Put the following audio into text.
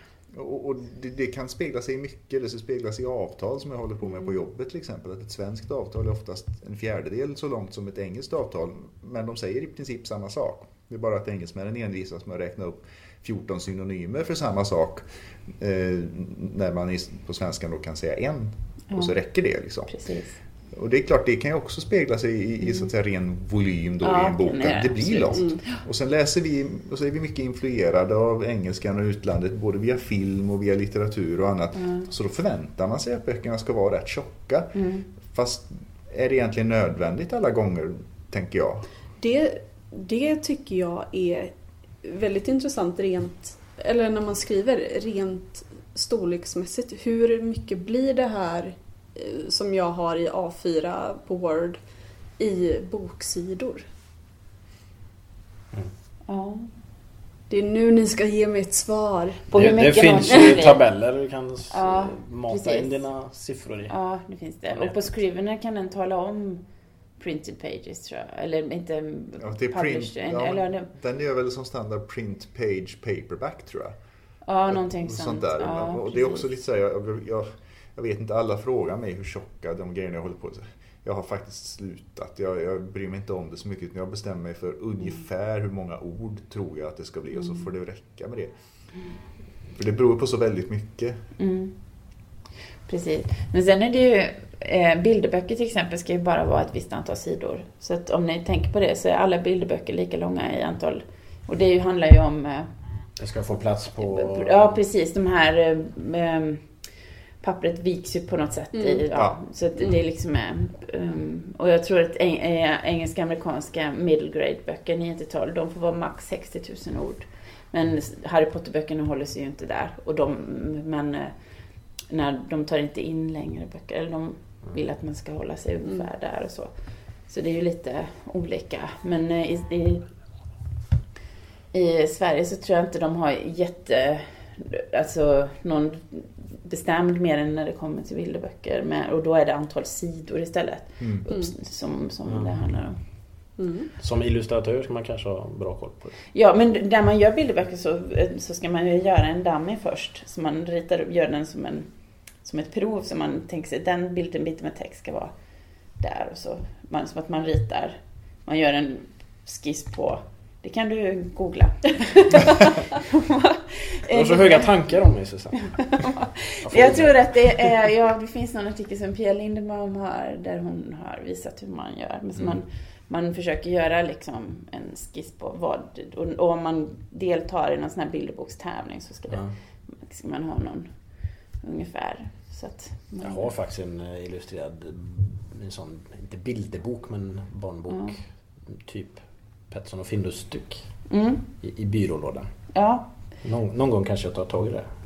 Och, och det, det, kan spegla sig i mycket. Det speglar sig i avtal som jag håller på med på jobbet till exempel. Att ett svenskt avtal är oftast en fjärdedel så långt som ett engelskt avtal. Men de säger i princip samma sak. Det är bara att engelsmännen envisas med att räkna upp 14 synonymer för samma sak. Eh, när man på svenskan då kan säga en. Och så räcker det. Liksom. Precis. Och det är klart, det kan ju också spegla sig i, i så att säga, ren volym då ja, i en bok. Det, det blir långt. Och sen läser vi, och så är vi mycket influerade av engelskan och utlandet, både via film och via litteratur och annat. Mm. Så då förväntar man sig att böckerna ska vara rätt tjocka. Mm. Fast är det egentligen nödvändigt alla gånger, tänker jag? Det, det tycker jag är väldigt intressant rent, eller när man skriver rent storleksmässigt. Hur mycket blir det här som jag har i A4 på Word i boksidor. Mm. Ja. Det är nu ni ska ge mig ett svar. På hur mycket det finns ju tabeller du kan ja, mata precis. in dina siffror i. Ja, det finns det. Och på Scrivener kan den tala om printed pages tror jag. Eller inte ja, det är print, ja, eller, Den är väl som standard print page paperback tror jag. Ja, någonting sånt. sånt där. Ja, och det är också lite så här, jag, jag jag vet inte, alla frågar mig hur tjocka de grejerna jag håller på med. Jag har faktiskt slutat. Jag, jag bryr mig inte om det så mycket. Jag bestämmer mig för ungefär hur många ord tror jag att det ska bli och så får det räcka med det. För det beror på så väldigt mycket. Mm. Precis. Men sen är det ju eh, bilderböcker till exempel ska ju bara vara ett visst antal sidor. Så att om ni tänker på det så är alla bilderböcker lika långa i antal. Och det handlar ju om... Eh, det ska få plats på... Ja, precis. De här eh pappret viks ju på något sätt. Mm. I, ja, ja. Så att det liksom är... Um, och jag tror att engelska amerikanska middle grade böcker, 9-12, de får vara max 60 000 ord. Men Harry Potter-böckerna håller sig ju inte där. Och de, men eh, när de tar inte in längre böcker. Eller de vill att man ska hålla sig mm. ungefär mm. där och så. Så det är ju lite olika. Men eh, i, i, i Sverige så tror jag inte de har jätte alltså någon bestämd mer än när det kommer till bilderböcker. Med, och då är det antal sidor istället mm. upp, som, som mm. det handlar om. Mm. Som illustratör ska man kanske ha bra koll på det. Ja, men när man gör bilderböcker så, så ska man ju göra en dummy först. Så man ritar, gör den som, en, som ett prov. Så man tänker sig den bilden, biten med text ska vara där. Och så, man, som att man ritar, man gör en skiss på det kan du googla. Du har så höga tankar om mig Susanne. jag tror att det är, ja, det finns någon artikel som Pia Lindebaum har där hon har visat hur man gör. Men mm. man, man försöker göra liksom en skiss på vad, och, och om man deltar i någon sån här bilderbokstävling så ska, det, ja. ska man ha någon ungefär. Så att man, jag har faktiskt en eh, illustrerad, en sån, inte bilderbok men barnbok. Ja. Typ Pettersson och Findus-styck mm. i, i byrålådan. Ja. Någon, någon, gång kanske jag tar tag i det.